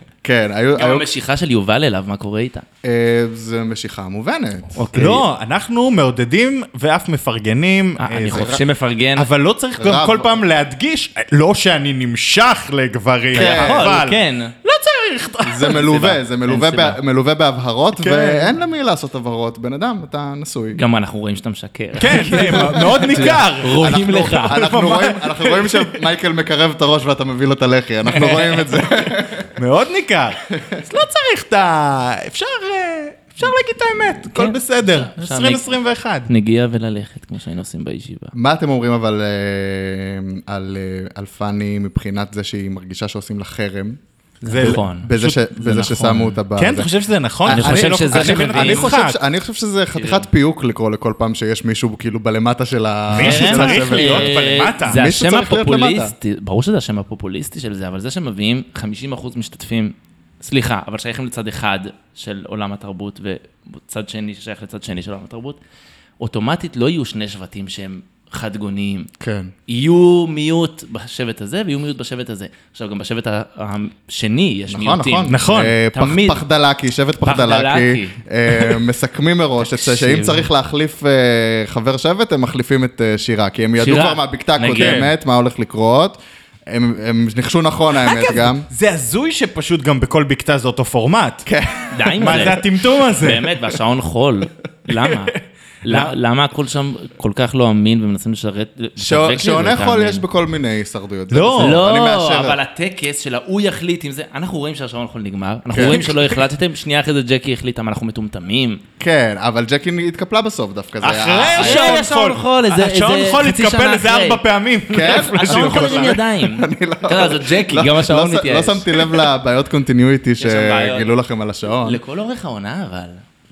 כן, היו- גם היו- המשיכה של יובל אליו, מה קורה איתה? אה, זה משיכה מובנת. אוקיי. לא, אנחנו מעודדים ואף מפרגנים. אה, אה, אני זה- חופשי מפרגן. אבל לא צריך גם רב. כל פעם להדגיש, אה, לא שאני נמשך לגברים, כן. אבל... יכול, כן. לא צריך. זה מלווה, זה מלווה אין סיבה. בה- מלווה בהבהרות, כן. ואין למי לעשות הבהרות. בן אדם, אתה נשוי. גם אנחנו רואים שאתה משקר. כן, זה מאוד ניכר. רואים אנחנו- לך. אנחנו רואים- אנחנו רואים שמייקל מקרב את הראש ואתה מביא לו את הלחי, אנחנו רואים את זה. מאוד ניכר. אז לא צריך את ה... אפשר... אה, אפשר להגיד את האמת, הכל כן. בסדר. אפשר- 2021. נגיעה וללכת, כמו שהיינו עושים בישיבה. מה אתם אומרים אבל אה, על אה, על פאני מבחינת זה שהיא מרגישה שעושים לה חרם? זה- נכון. בזה ש- פשוט זה בזה נכון. ששמו אותה ב... כן, זה. אתה חושב שזה נכון? אני חושב לא- שזה אני- שמביאים. אני אני חושב, חושב... ש- אני חושב שזה חתיכת פיוק לקרוא לכל פעם שיש מישהו כאילו בלמטה של ה... מישהו של צריך הסבל. להיות אה, בלמטה. זה מישהו השם צריך להיות הפופוליסטי, ברור שזה השם הפופוליסטי של זה, אבל זה שמביאים 50% משתתפים, סליחה, אבל שייכים לצד אחד של עולם התרבות, וצד שני ששייך לצד שני של עולם התרבות, אוטומטית לא יהיו שני שבטים שהם חד גוניים. כן. יהיו מיעוט בשבט הזה ויהיו מיעוט בשבט הזה. עכשיו, גם בשבט ה- השני יש נכון, מיעוטים. נכון. נכון, אה, פח- תמיד. פחדלקי, שבט פחדלקי. פחדלקי. אה, מסכמים מראש את זה שאם תקשיב. צריך להחליף אה, חבר שבט, הם מחליפים את אה, שירה, כי הם ידעו שירה, כבר מהבקתה נגיד. הקודמת, מה הולך לקרות. הם הם ניחשו נכון האמת גם. כן, זה הזוי שפשוט גם בכל בקתה זה אותו פורמט. כן. די עם מה זה הטמטום הזה? באמת, והשעון חול. למה? למה- למה הכל שם כל כך לא אמין ומנסים לשרת? ש- לשווק לי את זה, שעוני אתה חול אמין? יש בכל מיני הישרדויות. זה לא, בסדר, אני לא, מאשר את אבל זה. הטקס של ההוא יחליט אם זה, אנחנו רואים שהשעון חול נגמר, אנחנו כן. רואים שלא החלטתם, שנייה אחרי זה ג'קי החליטה, מה, אנחנו מטומטמים? כן, אבל ג'קי התקפלה בסוף דווקא. זה היה- אחרי היה- השעון אה, השעון חול. חול, איזה- השעון איזה חול חצי התקפל שנה איזה אחרי. ארבע פעמים. כן? לפני שהוא השעון חול התקפל. עם ידיים. אתה יודע, זה ג'קי, גם השעון לא ש- מתייאש. לא שמתי לב לבעיות קונטיניויטי שם בעיות. שגילו לכם על השעון. לכל אורך העונה, אבל,